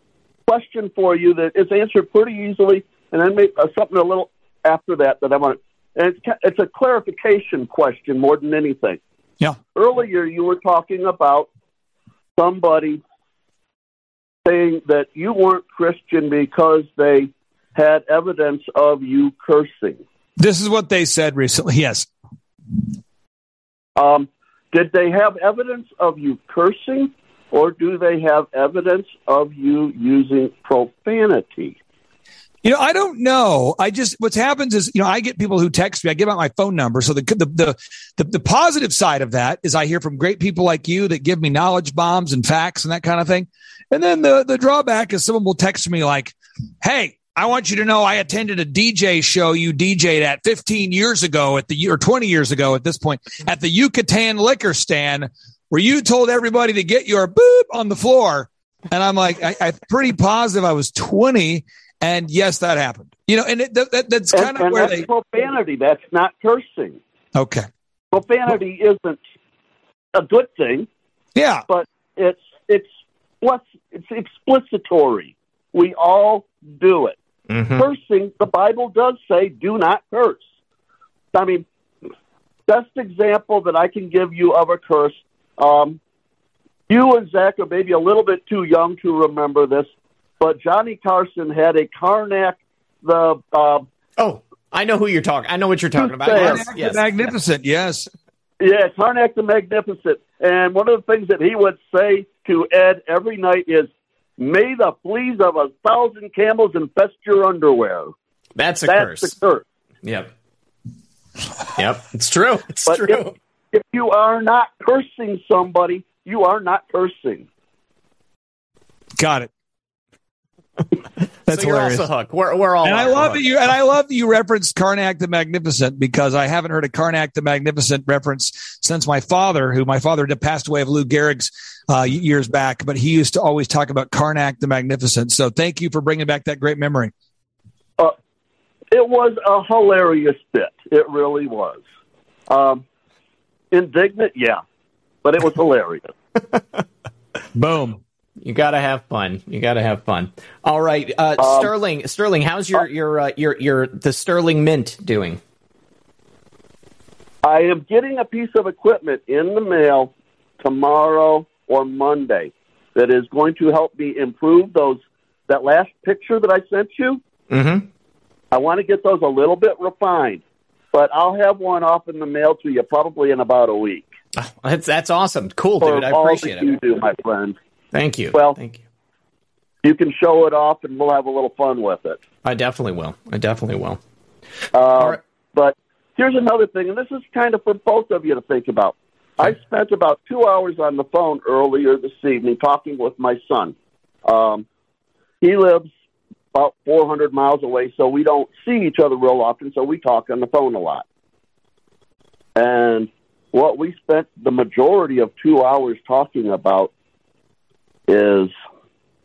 question for you that is answered pretty easily, and then maybe, uh, something a little after that that I want. And it's it's a clarification question more than anything. Yeah. Earlier, you were talking about somebody saying that you weren't Christian because they had evidence of you cursing. This is what they said recently. Yes. Um, did they have evidence of you cursing, or do they have evidence of you using profanity? You know, I don't know. I just what happens is, you know, I get people who text me. I give out my phone number. So the the the the, the positive side of that is I hear from great people like you that give me knowledge bombs and facts and that kind of thing. And then the the drawback is someone will text me like, "Hey, I want you to know I attended a DJ show you DJ'd at 15 years ago at the or 20 years ago at this point at the Yucatan liquor stand where you told everybody to get your boop on the floor." And I'm like, I, I'm pretty positive I was 20. And yes, that happened. You know, and it, that, that- that's And, kind of and where that's they. profanity. That's not cursing. Okay. Profanity isn't a good thing. Yeah. But it's it's what's it's explicitory. We all do it. Mm-hmm. Cursing, the Bible does say, do not curse. I mean, best example that I can give you of a curse. Um, you and Zach are maybe a little bit too young to remember this, but Johnny Carson had a Karnak the uh, oh I know who you're talking. I know what you're talking about. Sam. Yes, yes. Magnificent, yes. Yeah, Karnak the Magnificent. And one of the things that he would say to Ed every night is, May the fleas of a thousand camels infest your underwear. That's a That's curse. the curse. Yep. Yep. It's true. It's But true. If, if you are not cursing somebody, you are not cursing. Got it. That's so you're hilarious. off the hook. We're, we're all and I off the love hook. that you and I love that you referenced Karnak the Magnificent because I haven't heard a Karnak the Magnificent reference since my father, who my father did passed away of Lou Gehrig's uh, years back, but he used to always talk about Karnak the Magnificent. So thank you for bringing back that great memory. Uh, it was a hilarious bit. It really was. Um, indignant, yeah, but it was hilarious. Boom. You gotta have fun. You gotta have fun. All right, uh, Um, Sterling. Sterling, how's your your uh, your your the Sterling Mint doing? I am getting a piece of equipment in the mail tomorrow or Monday that is going to help me improve those. That last picture that I sent you, Mm-hmm. I want to get those a little bit refined, but I'll have one off in the mail to you probably in about a week. That's that's awesome. Cool, For dude. I appreciate it. you do, my friend. Thank you. Well, thank you. You can show it off, and we'll have a little fun with it. I definitely will. I definitely will. Uh, But here's another thing, and this is kind of for both of you to think about. I spent about two hours on the phone earlier this evening talking with my son. Um, he lives about 400 miles away, so we don't see each other real often, so we talk on the phone a lot. And what we spent the majority of two hours talking about is